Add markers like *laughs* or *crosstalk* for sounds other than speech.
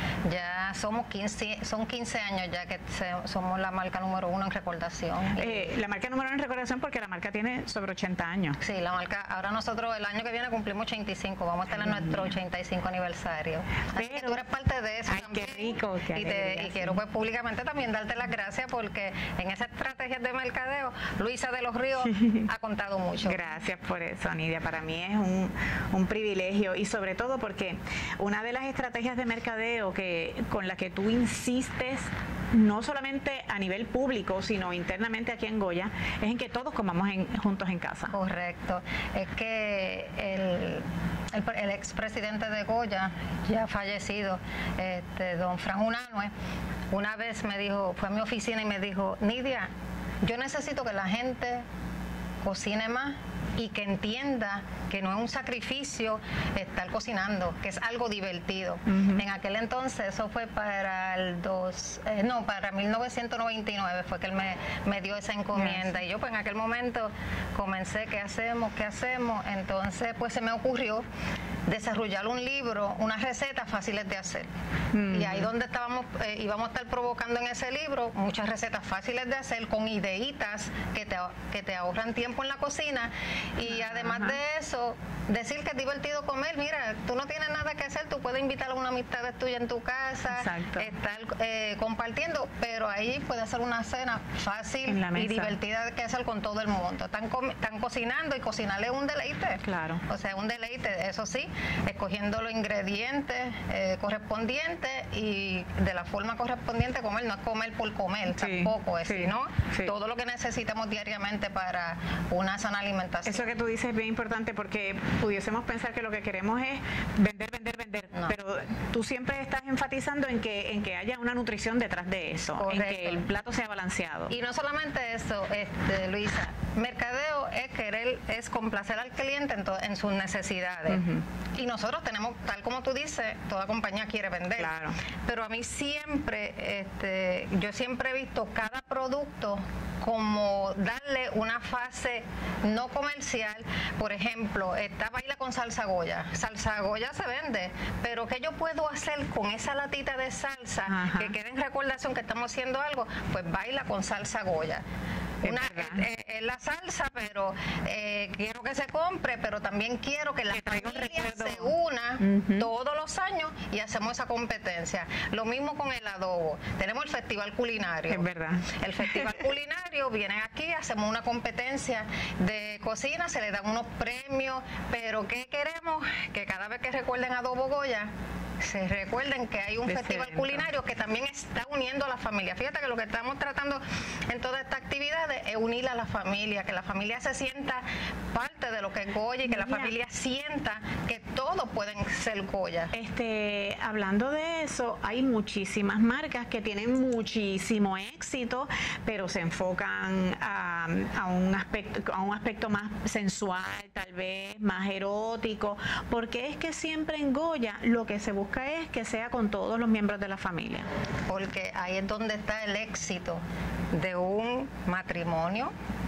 Ya somos 15, son 15 años ya que somos la marca número uno en recordación. Eh, la marca número uno en recordación porque la marca tiene sobre 80 años. Sí, la marca, ahora nosotros el año que viene cumplimos 85, vamos a tener nuestro 85 aniversario. Así que tú eres parte de eso Qué rico, y, te, y quiero pues públicamente también darte las gracias porque en esa estrategia de mercadeo, Luisa de los Ríos ha contado mucho. Gracias por eso, Nidia. Para mí es un, un privilegio y sobre todo porque una de las estrategias de mercadeo que con la que tú insistes no solamente a nivel público, sino internamente aquí en Goya, es en que todos comamos juntos en casa. Correcto. Es que el, el, expresidente de Goya, ya fallecido, este, don Fran Unanue, una vez me dijo, fue a mi oficina y me dijo, Nidia, yo necesito que la gente cocine más y que entienda que no es un sacrificio estar cocinando, que es algo divertido. En aquel entonces, eso fue para el dos, eh, no, para 1999 fue que él me, me dio esa encomienda. Y yo pues en aquel momento comencé, ¿qué hacemos? ¿Qué hacemos? Entonces pues se me ocurrió desarrollar un libro, unas recetas fáciles de hacer. Y ahí donde estábamos, eh, íbamos a estar provocando en ese libro muchas recetas fáciles de hacer con ideitas que te, que te ahorran tiempo en la cocina. Y además de eso, decir que es divertido comer, mira, tú no tienes nada que hacer, tú puedes invitar a una amistad tuya en tu casa, estar eh, compartiendo, pero ahí puede ser una cena fácil y divertida que hacer con todo el mundo. Están, están cocinando y cocinarle un deleite. Claro. O sea, un deleite, eso sí, escogiendo los ingredientes eh, correspondientes y de la forma correspondiente comer, no es comer por comer, tampoco es, sino todo lo que necesitamos diariamente para una sana alimentación. Eso que tú dices es bien importante porque pudiésemos pensar que lo que queremos es vender, vender, vender, pero tú siempre estás enfatizando en que en que haya una nutrición detrás de eso, en que el plato sea balanceado. Y no solamente eso, este, Luisa, mercadeo es querer, es complacer al cliente en, en sus necesidades. Y nosotros tenemos, tal como tú dices, toda compañía quiere vender. Claro. Pero a mí siempre, este, yo siempre he visto cada producto como darle una fase no comercial. Por ejemplo, esta baila con salsa goya. Salsa goya se vende, pero ¿qué yo puedo hacer con esa latita de salsa que quede en recordación que estamos haciendo algo? Pues baila con salsa goya una, eh, eh, la salsa, pero eh, quiero que se compre, pero también quiero que la familia todos los años y hacemos esa competencia. Lo mismo con el adobo. Tenemos el festival culinario. Es verdad. El festival *laughs* culinario, vienen aquí, hacemos una competencia de cocina, se le dan unos premios, pero ¿qué queremos? Que cada vez que recuerden adobo Goya, se recuerden que hay un festival culinario que también está uniendo a la familia. Fíjate que lo que estamos tratando en toda esta actividad es unir a la familia, que la familia se sienta parte de lo que es Goya y que la familia sienta que todos pueden ser Goya. Este, hablando de eso, hay muchísimas marcas que tienen muchísimo éxito, pero se enfocan a, a un aspecto, a un aspecto más sensual, tal vez más erótico, porque es que siempre en Goya lo que se busca es que sea con todos los miembros de la familia. Porque ahí es donde está el éxito de un matrimonio,